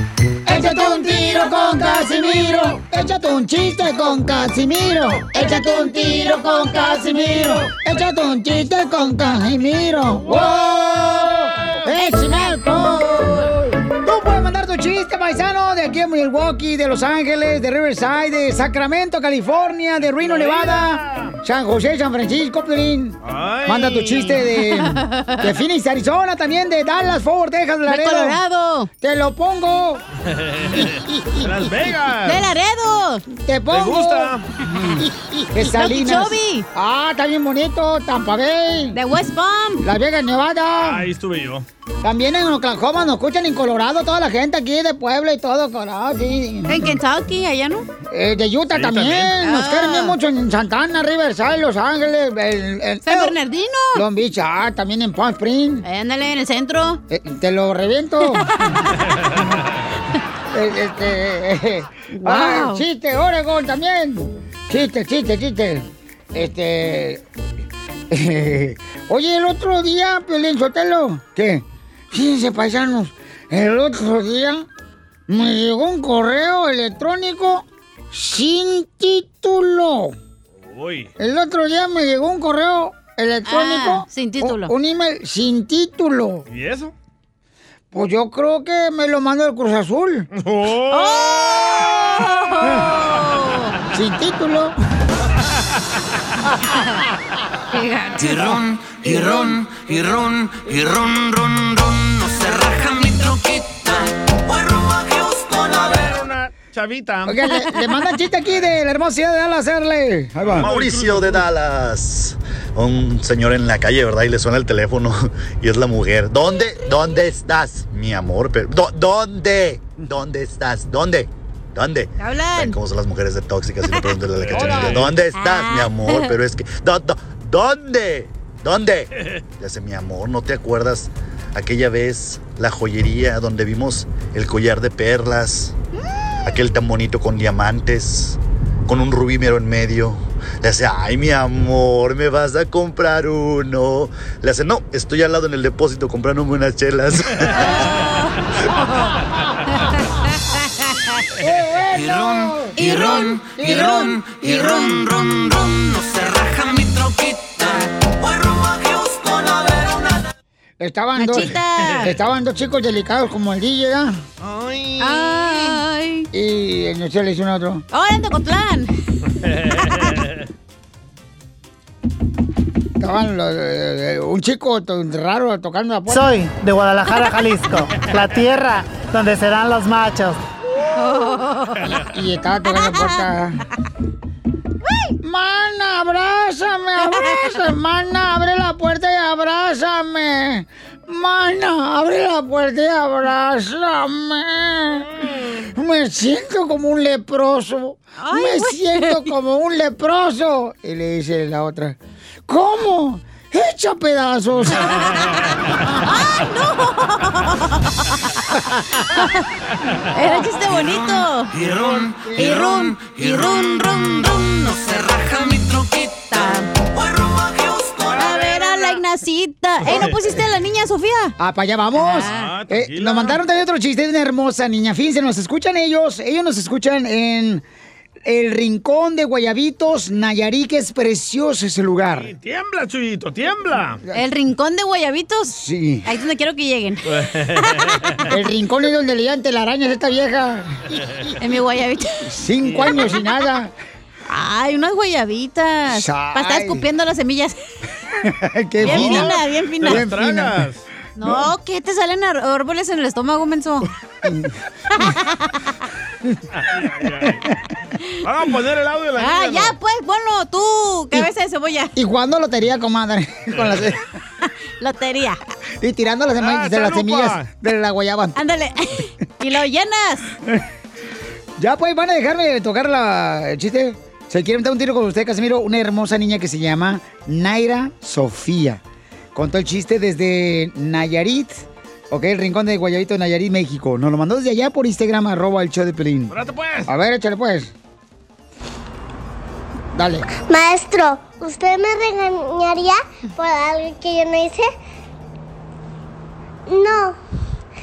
Échate un tiro con Casimiro. Échate un chiste con Casimiro. Échate un tiro con Casimiro. Échate un chiste con Casimiro. ¡Wow! ¡Échame alcohol! Tú puedes mandar tu chiste, paisano, de aquí en Milwaukee, de Los Ángeles, de Riverside, de Sacramento, California, de Reno, Nevada, San José, San Francisco, Piolín. Manda tu chiste de, de Phoenix, Arizona, también de Dallas, Fort Worth, Texas, Laredo. Colorado. Te lo pongo. Las Vegas. ¡De Laredo! ¡Te pongo! gusta? ¡De Salinas! Okeechobee. ¡Ah, está bien bonito! ¡Tampa Bay! ¡De West Palm! ¡Las Vegas, Nevada! Ahí estuve yo. También en Oklahoma nos escuchan en Colorado toda la gente aquí de Puebla y todo, Colorado, sí. En Kentucky, allá no. de Utah Sí, también. también. Nos Ah. quieren bien mucho en Santana, Riverside, Los Ángeles, el- el- San eh, Bernardino. Eh, Long Beach, ah, también en Palm Springs. ándale, en el centro. Eh, te lo reviento. Eh, este, eh, ah, Wow. chiste, Oregon también. Chiste, chiste, chiste. Este. oye, el otro día, Piolín Sotelo. ¿Qué? Fíjense, paisanos. El otro día me llegó un correo electrónico sin título. Uy. El otro día me llegó un correo electrónico. Ah, sin título. Un, un email sin título. ¿Y eso? Pues yo creo que me lo mandó el Cruz Azul. Sin título. Y ron, y ron, y ron, y ron, ron, ron, no se raja mi troquita. Guarro Chavita. Oiga, le, le mandan chiste aquí de la hermosa ciudad de Dallas, hacerle. Ahí va. Mauricio de Dallas. Un señor en la calle, ¿verdad? Y le suena el teléfono y es la mujer. ¿Dónde? ¿Dónde estás, mi amor? Pero, ¿dó- ¿Dónde? ¿Dónde estás? ¿Dónde? ¿Dónde? Ven cómo son las mujeres de tóxicas y no pregúntale a la cachanilla. Hola. ¿Dónde estás, Ah. mi amor? Pero es que. ¿dó- dó- ¿Dónde? ¿Dónde? Ya sé, mi amor, ¿no te acuerdas aquella vez la joyería donde vimos el collar de perlas? Aquel tan bonito con diamantes, con un rubí mero en medio. Le hace, ay, mi amor, me vas a comprar uno. Le hace, no, estoy al lado en el depósito comprándome unas chelas. Y ron, y ron, Eh, y ron, y ron, ron, ron, no se raja mi troquita. Voy rumbo a Houston a ver una... Estaban dos, Nachita. estaban dos chicos delicados como el DJ, ¿ya? Ay. Y el Nocel le hizo un otro. Ahora en Tocotlán. Estaban los, eh, eh, un chico to- raro tocando la puerta. Soy de Guadalajara, Jalisco, la tierra donde serán los machos. Y, y estaba tocando la puerta. Mana, abrázame, abrázame. Mana, abre la puerta y abrázame. Mana, abre la puerta y abrázame. Me siento como un leproso. Ay, güey. Me siento como un leproso. Y le dice la otra, ¿cómo? Hecha pedazos. Ah, ¡Ay, no! Era chiste bonito. Y ron, y ron, y ron, ron, ron, no se raja mi troquita. Voy rumbo a Houston A ver a la Ignacita. ¡Ey, no pusiste a la niña Sofía! Ah, para allá vamos. Ah, Eh, nos mandaron también otro chiste de una hermosa niña. Fíjense, nos escuchan ellos. Ellos nos escuchan en el rincón de Guayabitos, Nayarí, que es precioso ese lugar. Tiembla, Chuyito, tiembla. ¿El rincón de Guayabitos? Sí. Ahí es donde quiero que lleguen. El rincón es donde le llevan telarañas a esta vieja. En mi guayabita. Cinco años y nada. Ay, unas guayabitas. Ay. Para estar escupiendo las semillas. Qué bien fina. fina, bien fina. Te las tragas. No, que te salen ar- árboles en el estómago, menso. Vamos a poner el audio de la Ah, niña, ya, pues, ponlo tú, cabeza de cebolla. ¿Y cuándo lotería, comadre? Con las- Lotería. y tirando las, sema- Ah, de las chalupa. semillas de la guayaba. Ándale. y lo llenas. Ya, pues, van a dejarme tocar la, el chiste. Se quieren dar un tiro con usted, Casimiro. Una hermosa niña que se llama Naira Sofía. Contó el chiste desde Nayarit. Ok, el rincón de Guayabito, Nayarit, México. Nos lo mandó desde allá por Instagram, arroba el show de Pelín. A ver, échale pues. Dale. Maestro, ¿usted me regañaría por algo que yo no hice? No.